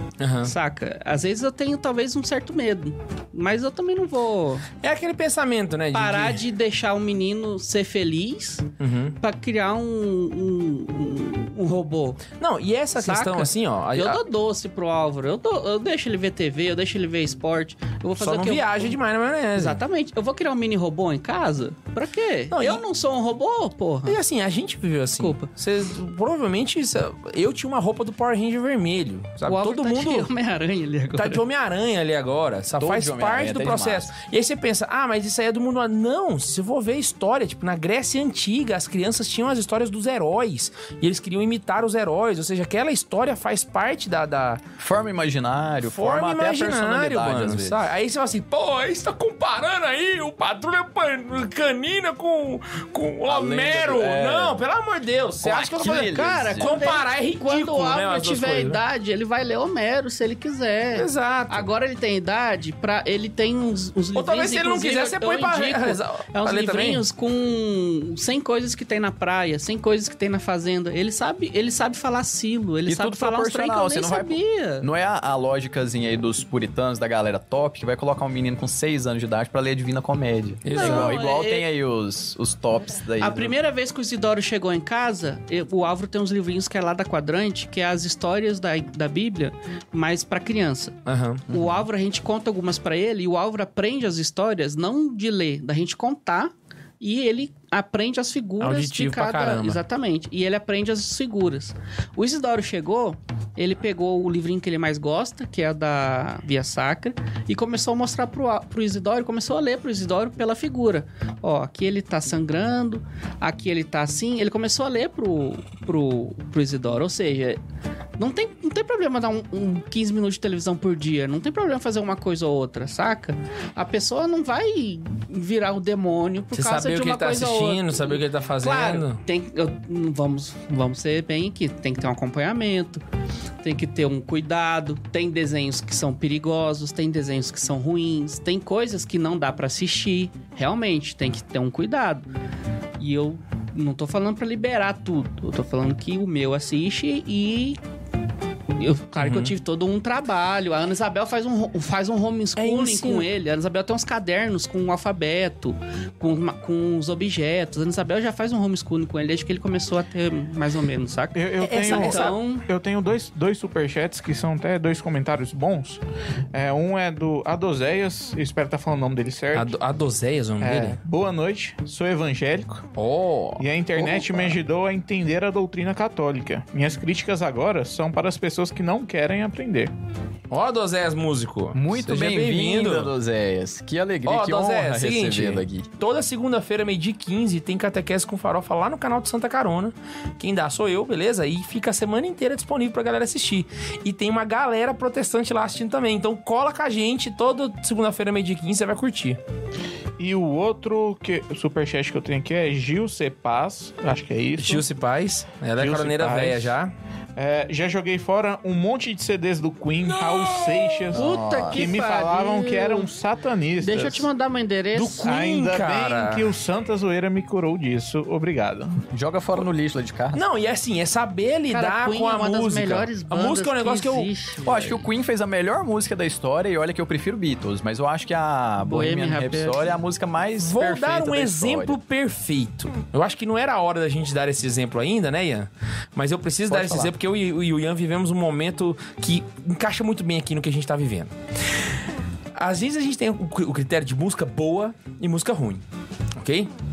Saca? Às vezes eu tenho, talvez, um certo medo. Mas eu também não vou É aquele pensamento, né? de- parar de... de deixar o menino ser feliz Uhum. Pra criar um, um, um- um robô. Não, e essa Saca? questão, assim, ó... a- eu a- dou doce pro Álvaro. Eu, dou- eu deixo ele ver TV, eu deixo ele ver esporte. Eu vou fazer só o não que eu- viaja demais na maionese. Exatamente. Eu vou criar um mini robô em casa? Pra quê? Não, eu e- não sou um robô, porra. E assim, a gente viveu assim. Desculpa. Você, provavelmente, isso- eu tinha uma roupa do Power Ranger vermelho, sabe? o Álvaro Todo tá de mundo Homem-Aranha ali agora. tá de Homem-Aranha ali agora. Só Todo faz de Homem-Aranha, tá parte do até processo. E aí você pensa, ah, mas isso aí é do mundo... Não, se eu vou ver a história, tipo, na Grécia Antiga, as crianças tinham as histórias dos heróis. E eles queriam imitar os heróis. Ou seja, aquela história faz parte da... da Forma imaginário, forma, até a personalidade, às vezes. sabe? Aí você fala assim, pô, aí você tá comparando aí o Patrulha Pan- Canina com, com o A lenda Homero. do- é. Não, pelo amor de Deus. Você Com acha que eu tô fazendo... Aquiles, Cara, né? comparar é ridículo, Quando o né, Álvaro as duas tiver coisas, né? idade, ele vai ler Homero se ele quiser. Exato. Agora ele tem idade pra. Ele tem uns, uns livrinhos. Ou talvez se ele não inclusive, quiser, você eu põe pra... indico. É uns pra ler também. livrinhos com 100 coisas que tem na praia, 100 coisas que tem na fazenda. Ele sabe, ele sabe falar silo, ele E sabe tudo falar uns trem que eu proporcional, nem você não vai- sabia. Não é a, a lógicazinha aí dos puritanos, da galera top, que vai colocar um menino com 6 anos de idade pra ler a Divina Comédia. Exato. É igual Não, igual é- tem aí os, os tops daí. A do- primeira vez que o Isidoro chegou em casa, eu- o Álvaro tem uns livrinhos que é lá da Quadrante, que é as histórias da, da Bíblia, mas pra criança. Aham. O Álvaro, a gente conta algumas pra ele, e o Álvaro aprende as histórias, não de ler, da gente contar, e ele aprende as figuras Auditivo de pra cada. caramba. Exatamente. E ele aprende as figuras. O Isidoro chegou, Ele pegou o livrinho que ele mais gosta, que é o da Via Sacra, e começou a mostrar pro, a- pro Isidoro, começou a ler pro Isidoro pela figura. Ó, aqui ele tá sangrando, aqui ele tá assim. Ele começou a ler pro, pro, pro Isidoro, ou seja, não tem, não tem problema dar um, um 15 minutos de televisão por dia, não tem problema fazer uma coisa ou outra, saca? A pessoa não vai virar o demônio por Você causa saber de o que uma ele tá coisa ou assistindo, outra. saber o que ele tá fazendo. Claro, tem, eu- vamos, vamos ser bem aqui. Tem que ter um acompanhamento, tem que ter um cuidado. Tem desenhos que são perigosos, tem desenhos que são ruins, tem coisas que não dá pra assistir. Realmente, tem que ter um cuidado. E eu não tô falando pra liberar tudo. Eu tô falando que o meu assiste e... Eu, claro que eu tive todo um trabalho. A Ana Isabel faz um, ho- faz um homeschooling ensino. com ele. A Ana Isabel tem uns cadernos com o alfabeto com, ma- com os objetos. A Ana Isabel já faz um homeschooling com ele desde que ele começou a ter mais ou menos, saca? Eu, eu tenho, Então, eu tenho dois, dois superchats que são até dois comentários bons. É, um é do Adoseias, eu espero estar falando o nome dele certo. A, do- a Dozeias, o nome É, dele? boa noite, sou evangélico Oh! e a internet me ajudou a entender a doutrina católica. Minhas críticas agora são para as pessoas que não querem aprender. Ó, Dozeias, músico. Muito Seja bem-vindo, Dozéias. Que alegria, Ó, que Dozéias, honra seguinte, recebê-lo aqui. Toda segunda-feira, meio-dia e 15, tem Catequese com Farofa lá no canal do Santa Carona. Quem dá sou eu, beleza? E fica a semana inteira disponível pra galera assistir. E tem uma galera protestante lá assistindo também. Então cola com a gente, toda segunda-feira, meio-dia e 15, você vai curtir. E o outro que, superchat que eu tenho aqui é Gil Cepaz, acho que é isso. Gilce Paz, ela é Gilce coroneira Paz. velha já. É, já joguei fora um monte de CDs do Queen, Raul Seixas, Puta que, que me pariu. falavam que eram satanistas. deixa eu te mandar meu endereço. Queen, Ainda cara. bem que o Santa Zoeira me curou disso. Obrigado. Joga fora no lixo lá de casa. Não, e é assim, é saber lidar Cara, Queen com a é uma música. das a melhores bandas música é um negócio que, eu. existe, Eu acho que o Queen fez a melhor música da história e olha que eu prefiro Beatles, mas eu acho que a Bohemian Bohemian Rhapsody Rhapsody é a música mais Vou perfeita dar um da exemplo história. perfeito. Eu acho que não era a hora da gente dar esse exemplo ainda, né, Ian? Mas eu preciso Pode dar esse falar. exemplo porque eu e e o Ian vivemos um momento que encaixa muito bem aqui no que a gente tá vivendo. Às vezes a gente tem o cri- o critério de música boa e música ruim, ok?